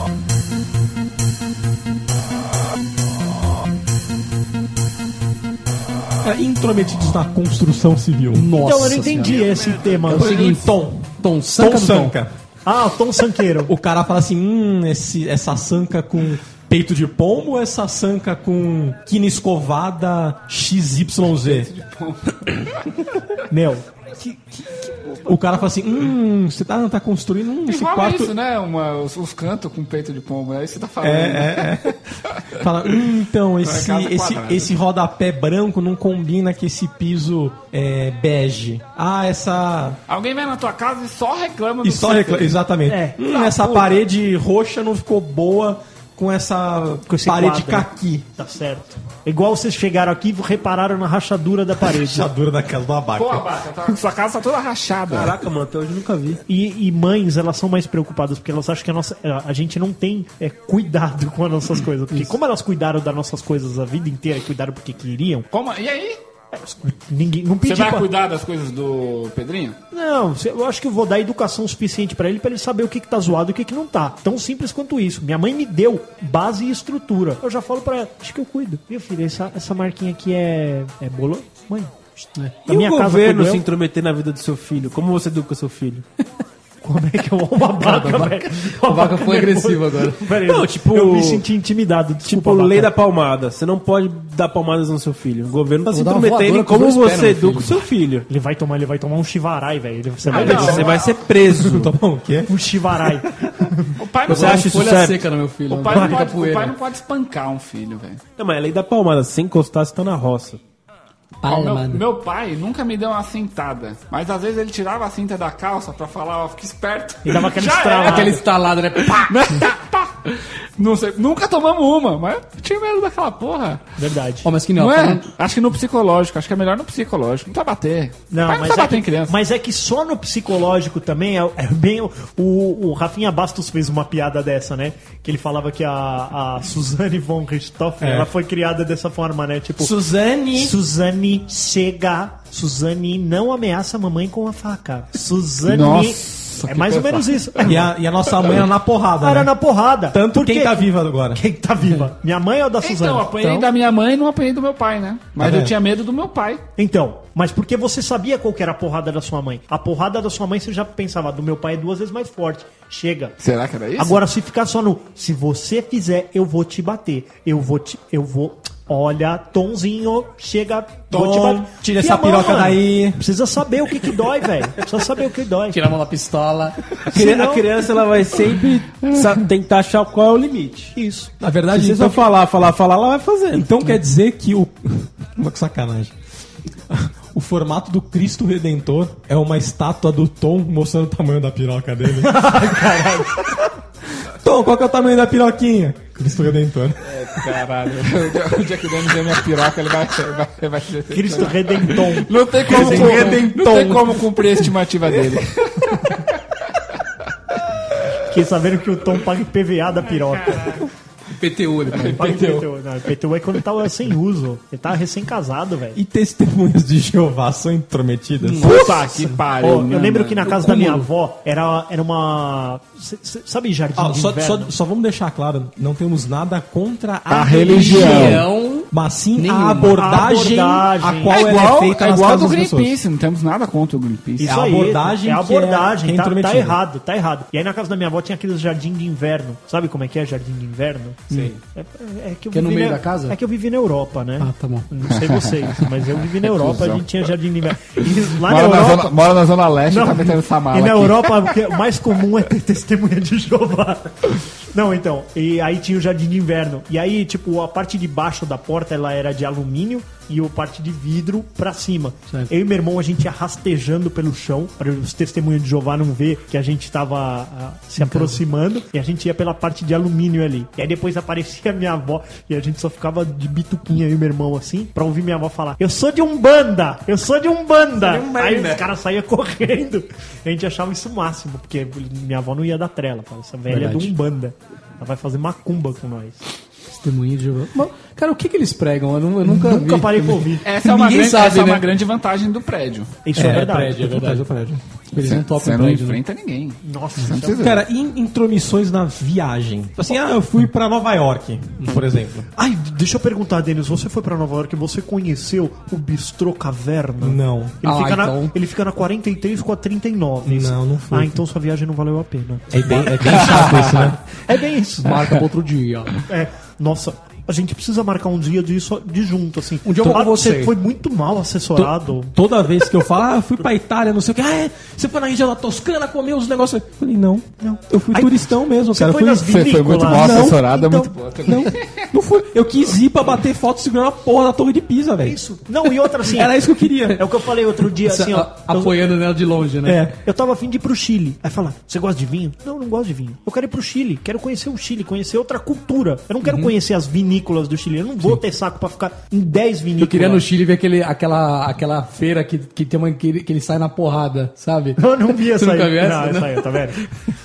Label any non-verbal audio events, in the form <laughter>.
É, intrometidos na construção civil. Nossa Então, eu não entendi Senhora. esse tema. É o seguinte, Tom. Tom Sanca Tom do Tom. Sanca. Ah, o Tom Sanqueiro. <laughs> O cara fala assim, hum, esse- essa sanca com peito de pombo ou essa sanca com quina escovada <laughs> XYZ? Meu, O cara fala assim, hum, você tá, tá construindo hum, esse Igual quarto... isso, né? Uma, os, os cantos com peito de pombo, é isso que tá falando. É, é, é. Fala, hum, então, esse, casa esse, quadrada. esse rodapé branco não combina com esse piso é, bege. Ah, essa... Alguém vai na tua casa e só reclama E do só que você reclama. fez. Exatamente. É. Hum, essa parede roxa não ficou boa com essa Com esse parede quadro. caqui. tá certo. Igual vocês chegaram aqui e repararam na rachadura <laughs> da parede. Fechadura da casa do abaca. Pô, Baca, tá- sua casa tá toda rachada. Caraca, mano, até hoje eu nunca vi. E, e mães, elas são mais preocupadas porque elas acham que a, nossa, é, a- a gente não tem é, cuidado <laughs> com as nossas coisas. Porque como elas cuidaram das nossas coisas a vida inteira e cuidaram porque queriam, Como- E aí? ninguém não Você pediu vai pra... cuidar das coisas do Pedrinho? Não, se- eu acho que eu vou dar educação suficiente pra ele pra ele saber o que, que tá zoado e o que, que não tá. Tão simples quanto isso. Minha mãe me deu base e estrutura. Eu já falo pra ela, acho que eu cuido. Meu filho, essa, essa marquinha aqui é. é bolo? Mãe. É. E o governo cuido se eu. intrometer na vida do seu filho? Como você educa seu filho? <laughs> Como é que eu vou uma vaca, velho? Uma Vaca foi agressiva agora. Peraí, Não, tipo- Eu me senti intimidado. Desculpa, Tipo, lei Abaca. da palmada. Você não pode dar palmadas no seu filho. O governo tá se Vou dar uma intrometendo em voadora com como os dois pés você no meu educa o seu filho. Ele vai tomar, ele vai tomar um chivarai, velho. Ele- Você vai Aí ver <laughs> não. Você vai ser preso. Ah, <laughs> Tá bom, o quê? um chivarai. O pai não Você pode- acha isso é Folha certo? seca no meu filho. o pai não Muita pode, o poeira. pai não pode espancar um filho, velho. Não, mas é lei da palmada. Se você encostar, você tá na roça. Para, Ó, meu, mano. meu pai nunca me deu uma cintada, mas às vezes ele tirava a cinta da calça pra falar, ó, fica esperto. E dava aquela Já estralada. era. Aquele estalado, né? Pá! Tá, tá. <laughs> Não sei, nunca tomamos uma, mas eu tinha medo daquela porra. Verdade. Ó, mas que não, Não, é? falando- Acho que no psicológico, acho que é melhor no psicológico. Não tá bater. Não, Pai não mas, tá é bater que, em criança. mas é que só no psicológico também é, é bem. O, o Rafinha Bastos fez uma piada dessa, né? Que ele falava que a, a Suzane von Richthofen ela foi criada dessa forma, né? Tipo, Suzane. Suzane chega. Suzane não ameaça a mamãe com a faca. Suzane. Nossa, é que mais ou pesado. menos isso. E a, e a nossa mãe era na porrada. Era né? na porrada. Tanto Por quem quê? tá viva agora. Quem tá viva? Minha mãe ou da Suzane? Então, apanhei da minha mãe e não apanhei do meu pai, né? Mas eu vendo? tinha medo do meu pai. Então, mas porque você sabia qual que era a porrada da sua mãe? A porrada da sua mãe você já pensava, do meu pai é duas vezes mais forte. Chega. Será que era isso? Agora, se ficar só no se você fizer, eu vou te bater. Eu vou te. Eu vou. Olha, Tonzinho, chega, vou te Tom, bater. tira E essa a mão, piroca mano? daí. Precisa saber o que, <laughs> que dói, velho. Precisa saber o que dói. Tirar a mão da pistola. A cri- Senão- A criança ela vai sempre sa- tentar achar qual é o limite. Isso. Na Se verdade, você então, só falar, falar, falar, ela vai fazendo. <laughs> então quer dizer que o. Olha que sacanagem. O formato do Cristo Redentor é uma estátua do Tom mostrando o tamanho da <laughs> piroca dele. Caralho. Tom, qual que é o tamanho da piroquinha? Cristo Redentor. Caralho. <laughs> O Jack Dennis é minha piroca, ele vai. vai, vai, Cristo Redentor. Não tem como, não tem como cumprir a estimativa <laughs> dele. Fiquei sabendo que o Tom paga PVA da piroca. PTU, ele falou. Paga IPTU. Não, IPTU é quando tá sem uso. Ele tá recém-casado, velho. E testemunhas de Jeová são intrometidas? Puta que pariu, Ó, né, eu lembro que na casa da minha cúmulo. avó era, era uma. c- c- Sabe jardim Ah, de só, só- inverno? só vamos deixar claro, não temos nada contra a, A religião. Leão. mas sim a Nenhuma. abordagem, A a abordagem. qual é ela é igual, feita é nas igual casas do das pessoas. Greenpeace, não temos nada contra o Greenpeace. Isso É a aí, abordagem é a que é- abordagem, que é tá- tá, intrometida. errado, tá errado. E aí na casa da minha avó tinha aqueles jardim de inverno. Sabe como é que é jardim de inverno? Sim. É, é que eu Que é no vivi meio na- da casa? É que eu vivi na Europa, né? Ah, tá bom. Não sei vocês, mas eu <laughs> vivi na Europa, a gente tinha jardim de inverno. E lá na É Mora, na Europa, zona, mora na Zona Leste, Não. tá metendo essa mala. E na aqui. Europa, o <laughs> que é mais comum é ter testemunha de Jeová. Não, então, e aí tinha o jardim de inverno. E aí, tipo, a parte de baixo da porta ela era de alumínio e a parte de vidro pra cima. Certo. Eu e meu irmão, a gente ia rastejando pelo chão, pra os testemunhas de Jeová não ver que a gente tava ah, se aproximando. E a gente ia pela parte de alumínio ali. E aí depois aparecia a minha avó e a gente só ficava de bituquinha eu e meu irmão assim, pra ouvir minha avó falar: Eu sou de Umbanda! Eu sou de Umbanda! Aí os caras saíam <laughs> correndo. A gente achava isso o máximo, porque minha avó não ia dar trela. Falava, Essa velha é Verdade. do Umbanda. Ela vai fazer macumba com nós. Testemunha de Jeová. Mas, Cara, o que que eles pregam? Eu, nu- eu nunca Nunca vi. parei pra ouvir. Essa, é uma, Ninguém grande, sabe, essa é uma né? grande vantagem do prédio. Isso é, verdade. Prédio, é verdade, é prédio. Eles não Você um topam não prédio, né? enfrenta ninguém. Nossa, Não isso é- precisa. Cara, in- intromissões na viagem. Assim, ah, eu fui pra Nova York, por exemplo. Ai, deixa eu perguntar, Denis, você foi pra Nova York e você conheceu o Bistrô Caverna? Não. Ele, Ah, fica, na, então. ele fica na 43 com a 39. Não, não fui. Ah, então sua viagem não valeu a pena. É bem, é bem chato isso, né? É bem <laughs> isso. Marca pra outro dia. É, nossa, a gente precisa marcar um dia disso de junto, assim. Um dia eu vou Claro com que você. foi muito mal assessorado. Toda vez que eu falo, ah, eu fui pra Itália, não sei o que, ah, é, você foi na região da Toscana, comeu os negócios. Eu falei, não, não. Eu fui Aí, turistão mesmo, cara. Eu foi fui, nas Você foi muito Vinícola. mal Não, Então, assessorado, é muito boa também. Não, <laughs> não fui. Eu quis ir pra bater foto segurando a porra da torre de Pisa, velho. É Isso. Não, e <laughs> outra assim. Era isso que eu queria. É o que eu falei outro dia, assim, ó. A- Apoiando nela de longe, né? É. Eu tava afim de ir pro Chile. Aí falar, você gosta de vinho? Não, não gosto de vinho. Eu quero ir pro Chile, quero conhecer o Chile, conhecer outra cultura. Eu não quero Uhum. conhecer as vinícolas do Chile. Eu não vou ter saco pra ficar em 10 vinícolas. Eu queria no Chile ver aquele, aquela, aquela feira que, que tem uma que ele, que ele sai na porrada, sabe? Eu não vi essa Você nunca aí. viu essa? não, Não. essa aí, tá vendo?